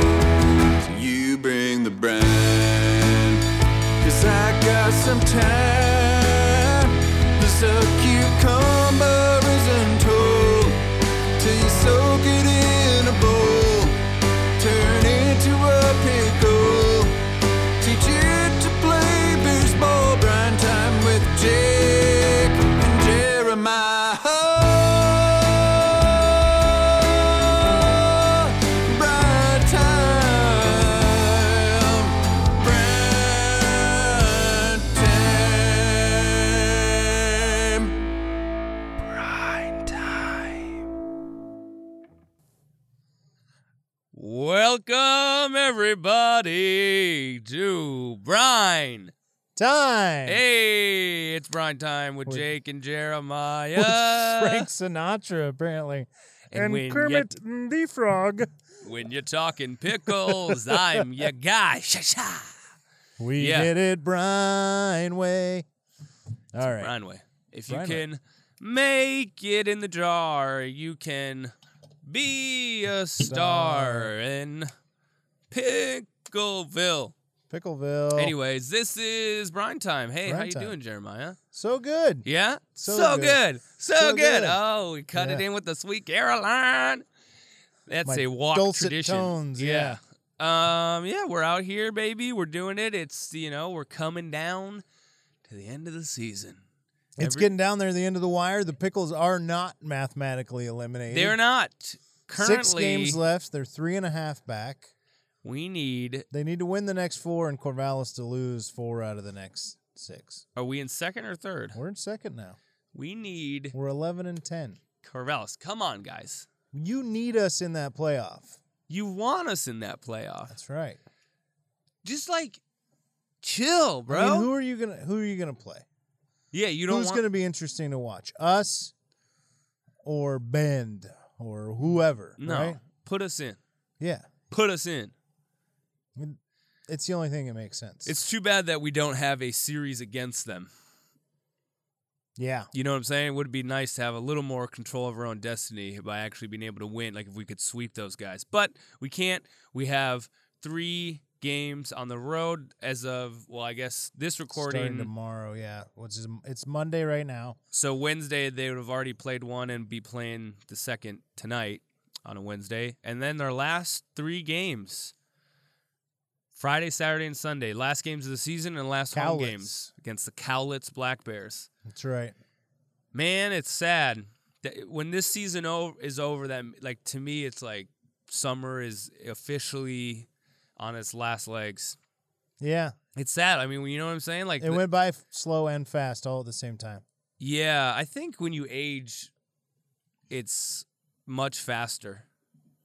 cucumber isn't told till you soak it in a bowl, turn it to a pickle, teach it to play baseball, brine time with Jake and Jeremiah. Brine time, brine time. Welcome, everybody, to Brine. Time. Hey, it's Brine time with With- Jake and Jeremiah. With Frank Sinatra, apparently. uh, And And, when you- Kermit the Frog. When you're talking pickles, I'm your guy. Sha sha. We Yeah. did it Brian way. All right. Brine way. If you Brine way. can make it in the jar, you can be a star in Pickleville. Pickleville. Anyways, this is Brine time. Hey, how Brine you Oh. time. doing, Jeremiah? So good. Yeah? So good. good. So, So good. good. Oh, we cut it Yeah. in with the sweet Caroline. That's My a walk dulcet tradition. tones, yeah. Um, yeah, we're out here, baby. We're doing it. It's you know, we're coming down to the end of the season. It's Every- getting down there at the end of the wire. The pickles are not mathematically eliminated. They're not currently Six games left. They're three and a half back. we need They need to win the next four and Corvallis to lose four out of the next six. are we in second or third? We're in second now. We need We're 11 and 10. Corvallis. Come on, guys. You need us in that playoff. You want us in that playoff. That's right. Just like chill, bro. I mean, who are you gonna Who are you gonna play? yeah, you don't Who's want gonna be interesting to watch? Us or Bend or whoever? No. Right? Put us in. Yeah. Put us in. It's the only thing that makes sense. It's too bad that we don't have a series against them. yeah. You know what I'm saying? It would be nice to have a little more control of our own destiny by actually being able to win, like if we could sweep those guys. But we can't. We have three games on the road as of, well, I guess this Starting recording. tomorrow. Yeah. Which is it's Monday right now. So Wednesday, they would have already played one and be playing the second tonight on a Wednesday. And then their last three games Friday, Saturday, and Sunday. Last games of the season and last home Cowlitz. games against the Cowlitz Black Bears. That's right. Man, it's sad that when this season o- is over. That like to me, it's like summer is officially on its last legs. Yeah. It's sad. I mean, you know what I'm saying? Like, It the- went by f- slow and fast all at the same time. yeah, I think when you age, it's much faster.